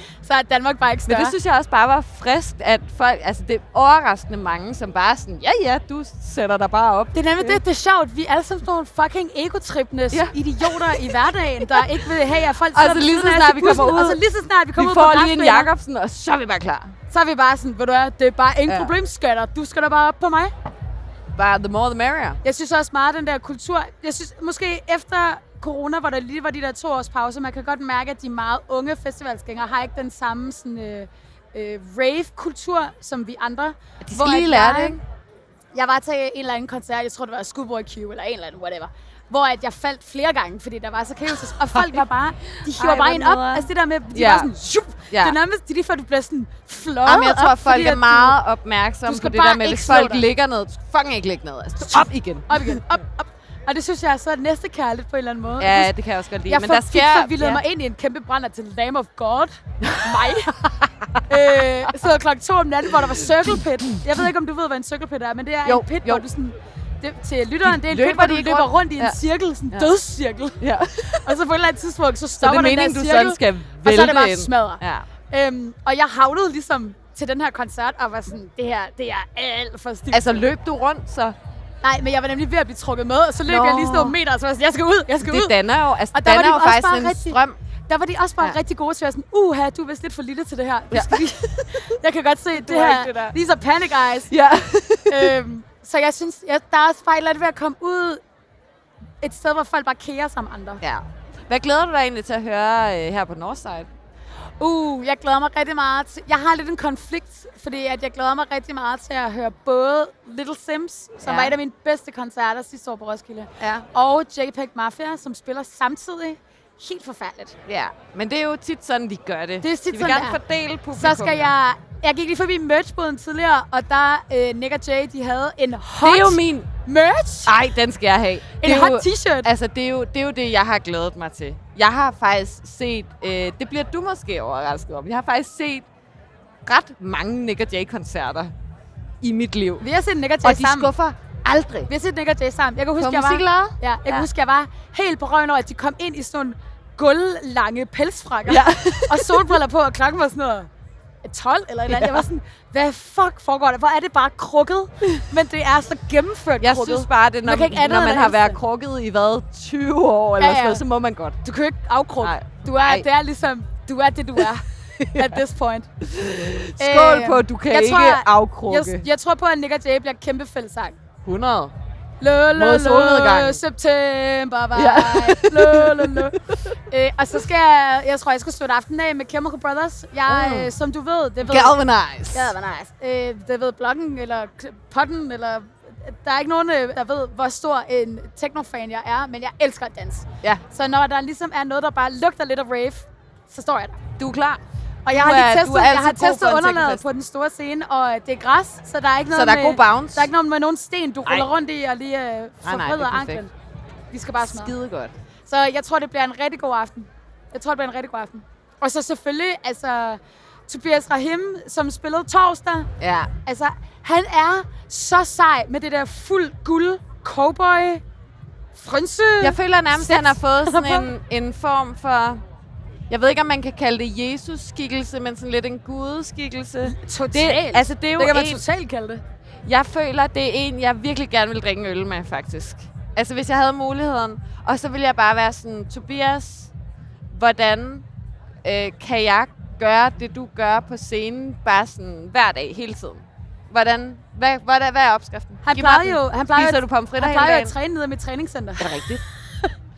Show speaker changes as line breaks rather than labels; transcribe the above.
så er Danmark bare ikke
Men
større.
det synes jeg også bare var frisk, at folk, altså det er overraskende mange, som bare er sådan, ja ja, du sætter dig bare op.
Det er nemlig det, det er sjovt. Vi er alle sammen sådan nogle fucking egotripnes ja.
Ja.
idioter i hverdagen, der ikke vil have, at folk
Og
sidder
så
ved
lige så
siden af os
snart
i
vi
bussen,
kommer
Og
ud,
så lige så snart vi
Vi
kommer ud på
får lige en
græsplænen,
Jacobsen, og så er vi bare klar.
Så er vi bare sådan, ved du hvad, det er bare ingen ja.
Ja.
problem, skatter. Du skal da bare op på mig.
Bare the more the merrier.
Jeg synes også meget, den der kultur... Jeg synes måske efter corona, hvor der lige var de der to års pause, man kan godt mærke, at de meget unge festivalsgængere har ikke den samme sådan, øh, øh, rave-kultur, som vi andre.
De skal
Hvor
lige
at
lære
jeg-
det, ikke?
Jeg var til en eller anden koncert, jeg tror det var Skubber Q eller en eller anden, whatever. Hvor at jeg faldt flere gange, fordi der var så kaos, og folk var bare, de hiver
Ej,
bare
hvor
en op.
nederen.
Altså det der med, de
Ja.
var sådan, shup,
Ja.
det er nærmest lige før, du bliver sådan flået
Jamen, jeg tror,
op,
at folk
fordi
er
at
meget opmærksomme
du
på
skal
det der
bare
med,
ikke
hvis
slå
folk
dig.
ligger ned. Du skal fucking ikke ligge ned. Altså, stå op igen.
Du, op igen, op, op. Og det synes jeg er så næste kærligt på en eller anden måde.
Ja, det kan jeg også godt lide.
jeg
men
for,
der
fik
sker...
forvildet ja. mig ind i en kæmpe brænder til Lamb of God. Mig. øh, så klokken to om natten, hvor der var circle pit. Jeg ved ikke, om du ved, hvad en circle pit er, men det er
Jo,
en pit,
jo.
hvor du sådan... Det, til lytteren, det er en
løber
pit, hvor
de
du
ikke
løber rundt,
rundt?
rundt i en
Ja.
cirkel, sådan en
Ja.
dødscirkel.
Ja.
Og så på et eller andet tidspunkt, så
Så det
stopper
er
den
meningen,
der
du
cirkel,
sådan skal
og
vælte
så er det bare
ind.
smadret.
Ja.
Øhm, og jeg havlede ligesom til den her koncert, og var sådan, det her, det er alt for stift.
Altså, løb du rundt, så...
Nej, men jeg var nemlig ved at blive trukket med, og så løb
Nå.
Nå. jeg lige sådan nogle meter, og så var jeg sådan, jeg skal ud, jeg skal
Det
ud.
danner jo, altså,
Og
og
der var
danner
de
jo
også
faktisk
bare
en
rigtig-
strøm.
Der var de også bare
Ja.
ja. rigtig gode til at være sådan, uha, du er vist lidt for lille til det her. Du skal lige... jeg kan godt se, det
er
her,
ikke det der.
these are panic eyes.
Ja.
øhm, så jeg synes, jeg, der er også bare et eller andet ved at komme ud et sted, hvor folk bare kærer sig om andre.
ja. Hvad glæder du dig egentlig til at høre øh, her på Northside?
Uh, jeg glæder mig rigtig meget til... Jeg har lidt en konflikt, fordi at jeg glæder mig rigtig meget til at høre både Little Sims, som
Ja.
ja. var et af mine bedste koncerter sidste år på Roskilde,
Ja.
og JPEG Mafia, som spiller samtidig. Helt forfærdeligt.
Ja, men det er jo tit sådan, de gør det.
Det er tit
de vil
sådan,
gerne
det er.
fordele publikum.
Så skal jeg... Jeg gik lige forbi merchboden tidligere, og der øh, Nick og Jay, de havde en hot
Det er jo min...
merch.
Ej, den skal jeg have.
En
Det er
hot
jo-
t-shirt.
Altså, det er, jo, det er jo det, jeg har glædet mig til. Jeg har faktisk set... Øh, det bliver du måske overrasket om. Jeg har faktisk set ret mange Nick Jay-koncerter i mit liv.
Vi har set Nick og Jay
Og de
sammen.
skuffer aldrig.
Vi har set Nick og Jay sammen. Jeg kan huske,
På
jeg var,
musiklade?
ja, jeg kan
Ja.
huske, jeg var helt på røven over, at de kom ind i sådan nogle guldlange pelsfrakker.
Ja.
og solbriller på, og klokken var sådan noget 12 eller et eller andet.
Ja.
Jeg var sådan, hvad fuck foregår der? Hvor er det bare krukket? Men det er så gennemført
Jeg
krukket.
synes bare, det, når,
Man kan ikke
man,
andet
når man
end
har været
elske.
krukket i hvad, 20 år eller ja, ja.
Ja,
sådan noget,
ja.
så må man godt.
Du kan jo ikke afkrukke.
Nej.
Du er,
Nej.
det er ligesom, du er det, du er. At this point.
Skål
Øh,
på, du kan
jeg
ikke
tror-
afkrukke.
Jeg, jeg tror på, at Nick og Jay bliver kæmpe fællesang.
100.
Lå, lå,
Mod
lå,
solnedgangen.
september var
Ja.
ja. lå, lå, lå. Øh, og så skal jeg, jeg tror, jeg skal slutte aftenen af med Chemical Brothers. Jeg,
Mm.
øh, som du ved, det ved...
Galvanize.
Ja, det var nice. Øh, det ved bloggen, eller k- potten, eller... Der er ikke nogen, øh, der ved, hvor stor en technofan jeg er, men jeg elsker at danse.
Ja.
Så når der ligesom er noget, der bare lugter lidt af rave, så står jeg der.
Du er klar.
Og jeg
Du
har
er- du
lige testet,
er
jeg
altid
har
god for
testet
en
underlaget
technofest.
på den store scene, og øh, det er græs, så der er ikke noget
Så der er
med,
god bounce.
Der er ikke noget med nogen sten, du
Nej.
ruller rundt i og lige øh,
nej, det er
forbreder
perfekt.
anklen. Vi skal bare smadre.
Skide godt.
Så jeg tror, det bliver en rigtig god aften. Jeg tror, det bliver en rigtig god aften. Og så selvfølgelig, altså, Tobias Rahim, som spillede torsdag.
Ja.
Altså, han er så sej med det der fuld guld cowboy frynse.
Jeg føler nærmest, at han har fået sådan
Han
en, en form for... Jeg ved ikke, om man kan kalde det Jesus-skikkelse, men sådan lidt en gudeskikkelse.
totalt.
Det, altså, det er jo
det kan man
en,
totalt kalde det.
jeg føler, det er en, jeg virkelig gerne vil drikke en øl med, faktisk. Altså, hvis jeg havde muligheden. Og så ville jeg bare være sådan, Tobias, hvordan øh, kan jeg gøre det, du gør på scenen, bare sådan hver dag, hele tiden? Hvordan, hvad, hvad, hvad er opskriften?
Han
Giv mig
plejede
den.
jo, han plejede,
Spiser du pomfritter
han
hele
plejede jo
dagen?
at træne nede i mit træningscenter.
Er det rigtigt?